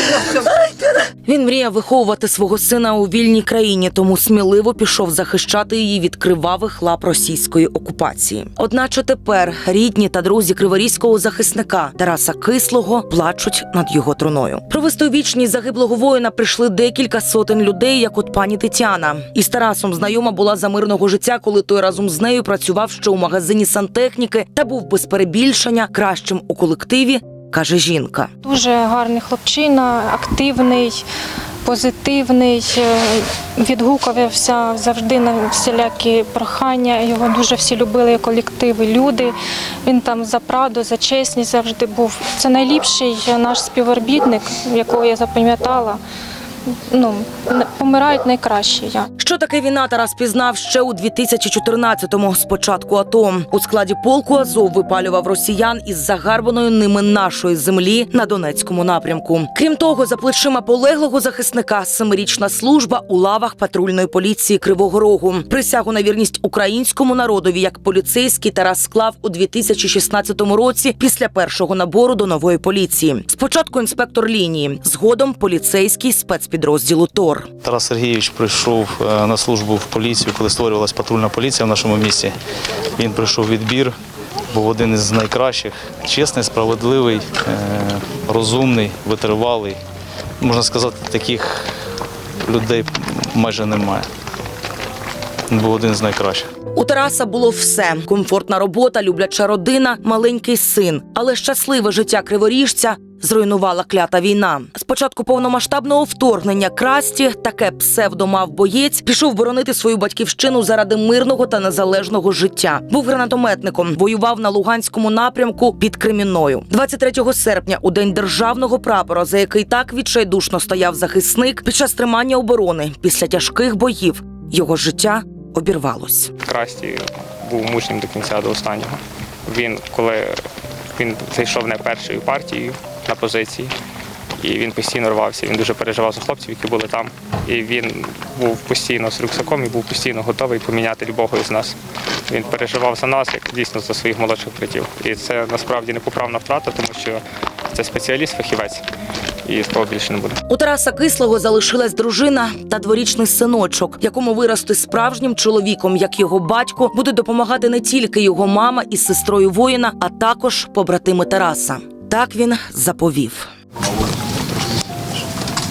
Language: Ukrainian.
мріяв виховувати свого сина у вільній країні, тому сміливо пішов захищати її від кривавих лап російської окупації. Одначе тепер рідні та друзі криворізького захисника Тараса Кислого плачуть над його труною. Провести вічність загиблого воїна прийшли декілька сотень людей, як от пані Тетяна. Із Тарасом знайома була за мирного життя, коли той разом з нею працював ще у магазині сантехніки та був без перебільшення кращим у колективі. Каже жінка. Дуже гарний хлопчина, активний, позитивний, е, відгукувався завжди на всілякі прохання. Його дуже всі любили колективи, люди. Він там за правду, за чесність завжди був. Це найліпший наш співробітник, якого я запам'ятала. Ну, помирають найкращі. Що таке війна Тарас пізнав ще у 2014-му, з початку АТО. У складі полку Азов випалював росіян із загарбаною ними нашої землі на Донецькому напрямку. Крім того, за плечима полеглого захисника семирічна служба у лавах патрульної поліції Кривого Рогу. Присягу на вірність українському народові як поліцейський Тарас склав у 2016 році після першого набору до нової поліції. Спочатку інспектор лінії, згодом поліцейський спецпідрозділу ТОР. Тарас Сергійович прийшов е, на службу в поліцію, коли створювалася патрульна поліція в нашому місті. Він прийшов відбір, був один із найкращих, чесний, справедливий, е, розумний, витривалий. Можна сказати, таких людей майже немає. Він був один з найкращих. У Тараса було все: комфортна робота, любляча родина, маленький син. Але щасливе життя криворіжця зруйнувала клята війна. Спочатку повномасштабного вторгнення красті таке псевдо мав боєць, пішов боронити свою батьківщину заради мирного та незалежного життя. Був гранатометником, воював на Луганському напрямку під Кремінною. 23 серпня, у день державного прапора, за який так відчайдушно стояв захисник, під час тримання оборони після тяжких боїв його життя обірвалось. Красті був мужнім до кінця до останнього. Він, коли він зайшов не першою партією на позиції, і він постійно рвався. Він дуже переживав за хлопців, які були там. І він був постійно з рюкзаком і був постійно готовий поміняти любого із нас. Він переживав за нас, як дійсно за своїх молодших братів. І це насправді непоправна втрата, тому що це спеціаліст, фахівець, і такого більше не буде. У Тараса Кислого залишилась дружина та дворічний синочок, якому вирости справжнім чоловіком, як його батько, буде допомагати не тільки його мама із сестрою воїна, а також побратими Тараса. Так він заповів.